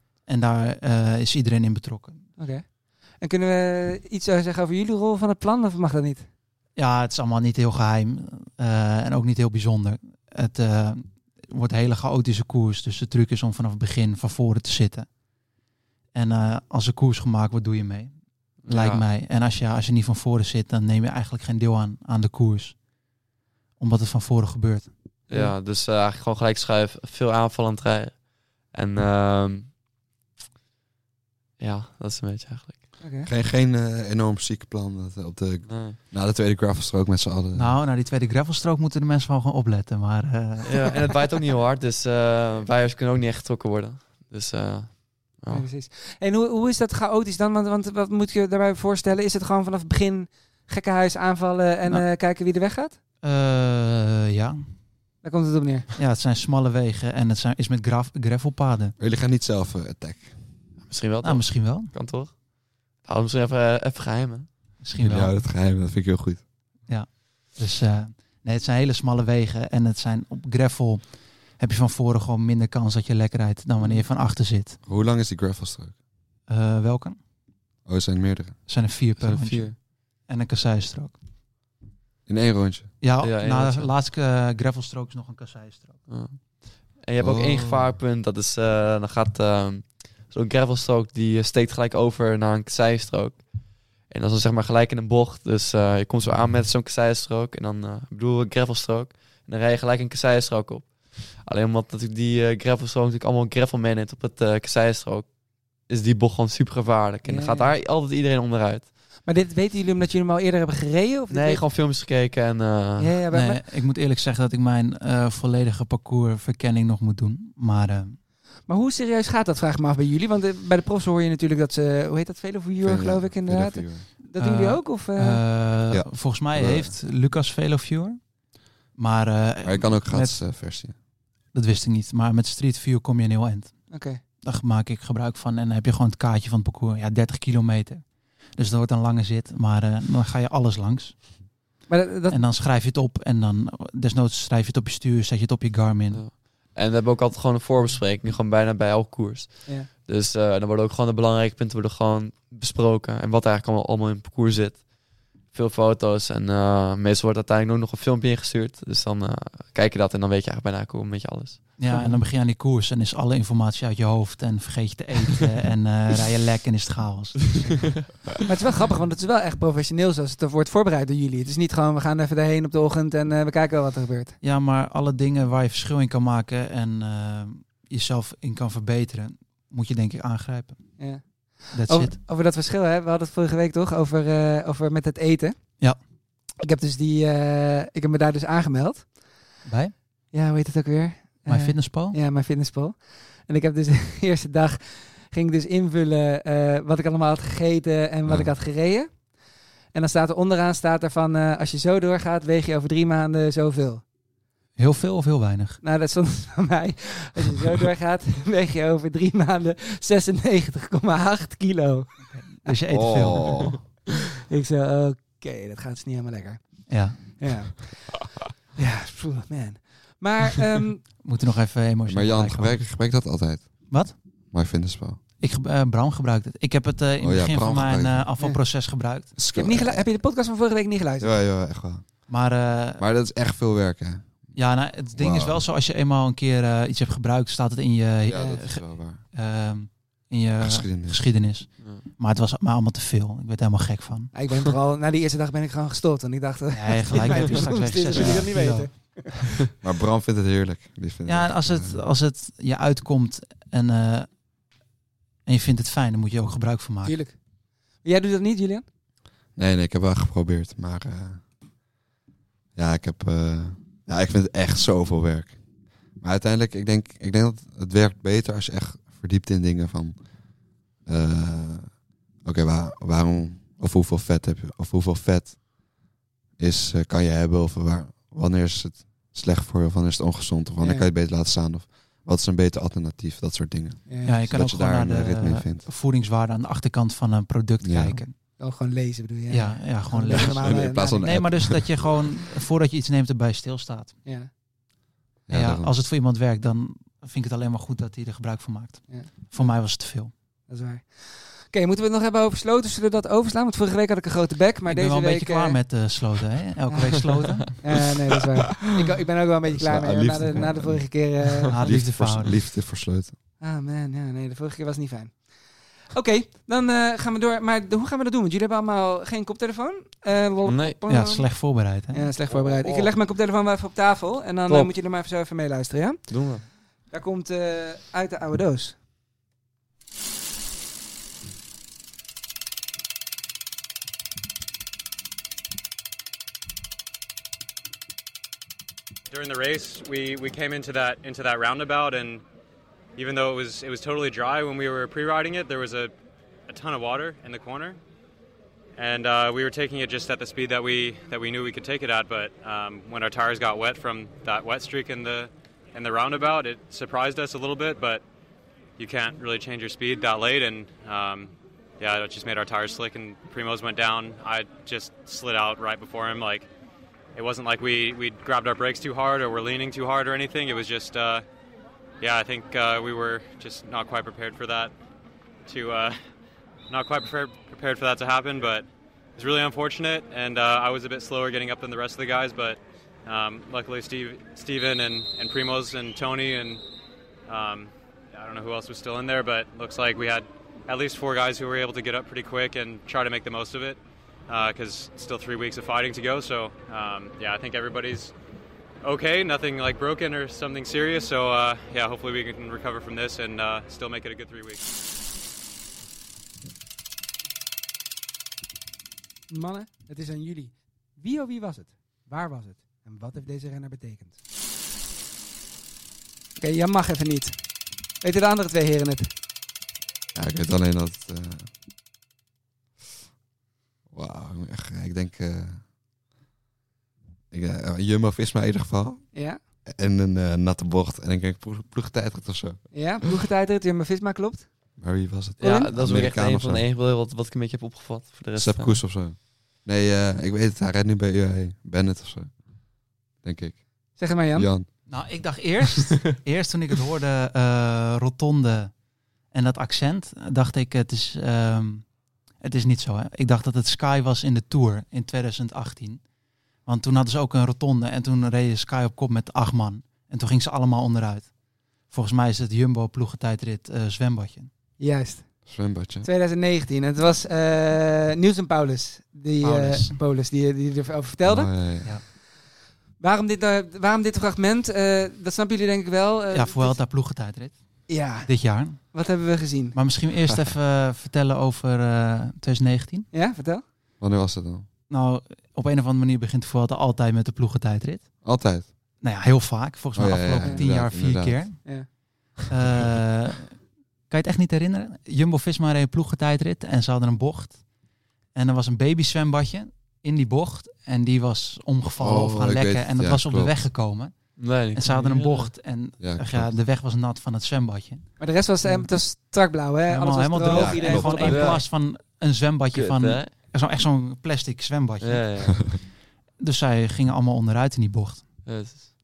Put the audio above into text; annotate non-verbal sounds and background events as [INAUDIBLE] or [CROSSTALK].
En daar eh, is iedereen in betrokken. Oké. En kunnen we iets eh, zeggen over jullie rol van het plan? Of mag dat niet? Ja, het is allemaal niet heel geheim eh, en ook niet heel bijzonder. Het eh, wordt een hele chaotische koers, dus de truc is om vanaf het begin van voren te zitten. En eh, als er koers gemaakt wordt, doe je mee, lijkt Ja. mij. En als je, als je niet van voren zit, dan neem je eigenlijk geen deel aan, aan de koers. Omdat het van voren gebeurt. Ja, dus eh, eigenlijk gewoon gelijk schuif. Veel aanvallend rijden. En ehm, ja, dat is een beetje eigenlijk. Oké. Geen, geen eh, enorm zieke plan. Dat, eh, op de, Nee. na de tweede gravelstrook met z'n allen. Nou, naar die tweede gravelstrook moeten de mensen wel gewoon opletten. Maar eh, Ja, en het waait ook niet heel hard, dus eh waaiers kunnen ook niet echt getrokken worden. Dus eh, ja. Ja, precies. En hoe, hoe is dat chaotisch dan? Want, want wat moet je daarbij voorstellen? Is het gewoon vanaf het begin gekkenhuis aanvallen en Nou. eh, kijken wie er weggaat? eh, ja. Daar komt het op neer. ja, het zijn smalle wegen en het zijn, is met graf, gravelpaden. Jullie gaan niet zelf eh, attack. misschien wel. Nou, toch? misschien wel. Kan toch? Hou misschien even, eh, even geheim, hè? Misschien Jullie wel. houden het geheim, dat vind ik heel goed. Dus eh, nee, het zijn hele smalle wegen. En het zijn op gravel heb je van voren gewoon minder kans dat je lekker rijdt dan wanneer je van achter zit. Hoe lang is die gravelstrook? Eh, welke? Oh, er zijn meerdere. Er zijn er vier per Zo'n rondje. vier. En een kasseienstrook. In één rondje. Ja, Ja, na inderdaad, de ja. laatste eh, gravelstrook is nog een kasseienstrook. Ja. En je hebt ook Oh. één gevaarpunt, dat is, eh, dan gaat ehm, zo'n gravelstrook, die eh, steekt gelijk over naar een zijstrook. En dat is dan zeg maar gelijk in een bocht, dus eh, je komt zo aan met zo'n zijstrook en dan, eh, ik bedoel een gravelstrook, en dan rij je gelijk een zijstrook op. Alleen omdat natuurlijk die eh gravelstrook natuurlijk allemaal gravel meeneemt op het eh zijstrook, is die bocht gewoon super gevaarlijk. En dan Ja, gaat ja. daar altijd iedereen onderuit. Maar dit weten jullie omdat jullie hem al eerder hebben gereden? Of dit Nee, weet- gewoon films gekeken en... eh, Ja, ja, maar- Nee, maar, ik moet eerlijk zeggen dat ik mijn eh, volledige parcoursverkenning nog moet doen. Maar eh, maar hoe serieus gaat dat, vraag ik me af bij jullie. Want eh, bij de profs hoor je natuurlijk dat ze, hoe heet dat, velovuur geloof ik inderdaad. Dat doen jullie Eh, ook? Of, eh, eh, Ja. volgens mij Eh. heeft Lucas Veloviewer. Maar, eh, Maar je kan ook met, gratis eh, versie. dat wist ik niet. Maar met Street View kom je een heel eind. Oké. daar maak ik gebruik van. En dan heb je gewoon het kaartje van het parcours. Ja, 30 kilometer. Dus dat wordt een lange zit. Maar eh, dan ga je alles langs. Maar dat, dat- En dan schrijf je het op. En dan eh, desnoods schrijf je het op je stuur. Zet je het op je Garmin. Ja. En we hebben ook altijd gewoon een voorbespreking, gewoon bijna bij elke koers. Ja. Dus eh, dan worden ook gewoon de belangrijke punten worden gewoon besproken. En wat er eigenlijk allemaal, allemaal in het parcours zit. Veel foto's en eh, meestal wordt uiteindelijk ook nog een filmpje ingestuurd. Dus dan eh, kijk je dat en dan weet je eigenlijk bijna hoe een beetje alles. Ja, en dan begin je aan die koers en is alle informatie uit je hoofd en vergeet je te [LAUGHS] eten en eh rij je lek en is het chaos. Maar het is wel grappig, want het is wel echt professioneel zoals het wordt voorbereid door jullie. Het is niet gewoon, we gaan even daarheen op de ochtend en eh, we kijken wel wat er gebeurt. Ja, maar alle dingen waar je verschil in kan maken en eh, jezelf in kan verbeteren, moet je denk ik aangrijpen. Ja. That's Over, it. over dat verschil, hè? we hadden het vorige week toch over, eh, over met het eten. Ja. Ik heb, dus die, eh, ik heb me daar dus aangemeld. Bij? Ja, hoe heet het ook weer? Mijn Eh, fitnesspal? Ja, mijn fitnesspal. En ik heb dus [LAUGHS] de eerste dag ging ik dus invullen eh, wat ik allemaal had gegeten en wat Ja. ik had gereden. En dan staat er onderaan staat er van eh, als je zo doorgaat, weeg je over drie maanden zoveel. Heel veel of heel [LAUGHS] weinig? Nou, dat stond bij mij. Als je zo doorgaat, [LAUGHS] weeg je over drie maanden 96,8 kilo. Dus je eet te veel. Oh. Ik zei, oké, dat gaat dus niet helemaal lekker. Ja, [LAUGHS] Ja, ja phew, man. Maar ehm, we moeten nog even emotioneel Maar Jan, blijven. gebruik, gebruik dat altijd. Wat? Maar Vinderspel. Ik ge- eh, Bram gebruikt het. Ik heb het eh, in Oh het ja, begin van Bram mijn gebruikt eh, afvalproces gebruikt. ik heb, niet gelu- heb je de podcast van vorige week niet geluisterd? Ja, ja, echt wel. Maar, eh, Maar dat is echt veel werk, hè? ja, nou, het ding is Wauw. wel zo, als je eenmaal een keer eh, iets hebt gebruikt, staat het in je, Ja, eh, dat is ge- wel waar. ehm, in je Geschiedenis. geschiedenis. Ja. Maar het was me allemaal te veel. Ik werd er helemaal gek [LAUGHS] van. Ja, Ik ben vooral, na die eerste dag ben ik gewoon gestopt. Want ik dacht, eh, Nee, [LAUGHS] gelijk heb je straks weg. Dit wil ik dat niet 86 weten. Maar Bram vindt het heerlijk. Die vindt Ja, en echt, als het, eh, als het je uitkomt en, eh, en je vindt het fijn, dan moet je ook gebruik van maken. tuurlijk. Jij doet dat niet, Julian? Nee, nee, ik heb wel geprobeerd. Maar eh, ja, ik heb... eh, ja, ik vind het echt zoveel werk. Maar uiteindelijk, ik denk, ik denk dat het werkt beter als je echt verdiept in dingen van... eh, Oké, waar- waarom... Of hoeveel vet heb je? Of hoeveel vet is, eh, kan je hebben? Of waar, wanneer is het slecht voor je? Of wanneer is het ongezond? Of wanneer Ja. kan je het beter laten staan? Of wat is een beter alternatief? Dat soort dingen. Ja, je kan dat ook je gewoon daar naar een de ritme in eh, vindt. voedingswaarde aan de achterkant van een product Ja. kijken. Oh, gewoon lezen bedoel je? Ja, ja, gewoon Ja, lezen. maar- maar- In plaats van een Nee, app. maar dus dat je gewoon, voordat je iets neemt, erbij stilstaat. Ja. Ja, daarom. als het voor iemand werkt, dan vind ik het alleen maar goed dat hij er gebruik van maakt. Ja. Voor mij was het te veel. Dat is waar. Oké, moeten we het nog hebben over sloten? Zullen we dat overslaan? Want vorige week had ik een grote bek, maar ik ben deze wel een week... beetje klaar eh, met eh, sloten, hè? Elke Ja. [LAUGHS] week sloten. eh, nee, dat is [LAUGHS] waar. ik, ik ben ook wel een beetje Dat is klaar wel mee. hoor. aan Na de, liefde. na de vorige keer... [LAUGHS] eh, Ah, liefde liefde, voor voor, houden. liefde voor sleutel. Ah man, ja, nee, de vorige keer was niet fijn. Oké, dan eh, gaan we door. Maar de- hoe gaan we dat doen? Want jullie hebben allemaal geen koptelefoon. Eh, lol- Nee. Ja, slecht voorbereid, hè? Oh. Ja, slecht voorbereid. Ik leg mijn koptelefoon wel even op tafel en dan Top. eh, moet jullie maar even zo even meeluisteren, ja? Doen we. Daar komt eh, uit de oude doos. during the race we, we came into that into that roundabout and even though it was it was totally dry when we were pre-riding it there was a, a ton of water in the corner and uh, we were taking it just at the speed that we that we knew we could take it at but um, when our tires got wet from that wet streak in the in the roundabout it surprised us a little bit but you can't really change your speed that late and um, yeah it just made our tires slick and primos went down i just slid out right before him like it wasn't like we we grabbed our brakes too hard or were leaning too hard or anything. It was just, uh, yeah, I think uh, we were just not quite prepared for that to uh, not quite prepared prepared for that to happen. But it's really unfortunate, and uh, I was a bit slower getting up than the rest of the guys. But um, luckily, Steve, Steven and and Primos and Tony and um, I don't know who else was still in there, but looks like we had at least four guys who were able to get up pretty quick and try to make the most of it because still three weeks of fighting to go. So um, yeah, I think everybody's okay, nothing like broken or something serious. So uh, yeah, hopefully we can recover from this and uh, still make it a good three weeks. Mannen, het is aan jullie. Wie of wie was het? Waar was het? En wat heeft deze renner betekend? Oké, jij mag even niet. Weten de andere twee heren het? Ja, ik weet alleen dat. eh, Wauw, ik moet echt- ik denk. eh, ik, eh, Jumbo Visma in ieder geval. Ja? En een eh, natte bocht. En ik denk ploeg, ploegtijdrit of zo. Ja? Ploegentijdrit, Jumma Visma klopt. Maar wie was het? Ja, dat Colin? is ook echt Amerikaan een of van de zo. enige wat, wat ik een beetje heb opgevat. Voor de rest, Sepp eh, Koes of zo. Nee, eh, ik weet het. Hij rijdt nu bij UAE. Bennett of zo. Denk ik. Zeg het maar Jan. Jan. Nou, ik dacht eerst, eerst toen ik het hoorde, eh, rotonde en dat accent, dacht ik het is ehm, Het is niet zo. Hè? Ik dacht dat het Sky was in de Tour in 2018. Want toen hadden ze ook een rotonde en toen reden Sky op kop met acht man. En toen gingen ze allemaal onderuit. Volgens mij is het Jumbo ploegentijdrit eh zwembadje. Juist. Zwembadje. 2019. Het was eh Niels en Paulus. Die, eh, Paulus. Paulus, die, die erover vertelde. Mooi. Waarom, dit, eh, waarom dit fragment? Eh, dat snappen jullie denk ik wel. Eh, ja, Vuelta ploegentijdrit dat- ja, dit jaar. wat hebben we gezien? Maar misschien [LAUGHS] eerst even eh, vertellen over eh, 2019. Ja, vertel. Wanneer was dat dan? Nou, op een of andere manier begint Vuelta altijd met de ploegentijdrit. Altijd. Nou ja, heel vaak. Volgens mij Oh, ja, ja, afgelopen ja, tien jaar vier inderdaad, keer. Ja. Eh, kan je het echt niet herinneren? Jumbo-Visma reed een ploegentijdrit en ze hadden een bocht. En er was een babyzwembadje in die bocht. En die was omgevallen Oh, of gaan ik lekken. weet het, en dat ja, was op de klopt. weg gekomen. [LAUGHS] Nee, die- En ze hadden een bocht. En Ja, ach ja, klopt. de weg was nat van het zwembadje. Maar de rest was, eh, het was strakblauw, hè? Helemaal, Alles was helemaal droog. droog. Ja, en iedereen gewoon vond klopt. één het Ja. plas van een zwembadje Kut, van... hè? Zo'n, echt zo'n plastic zwembadje. Ja, ja. Dus zij gingen allemaal onderuit in die bocht. Dus-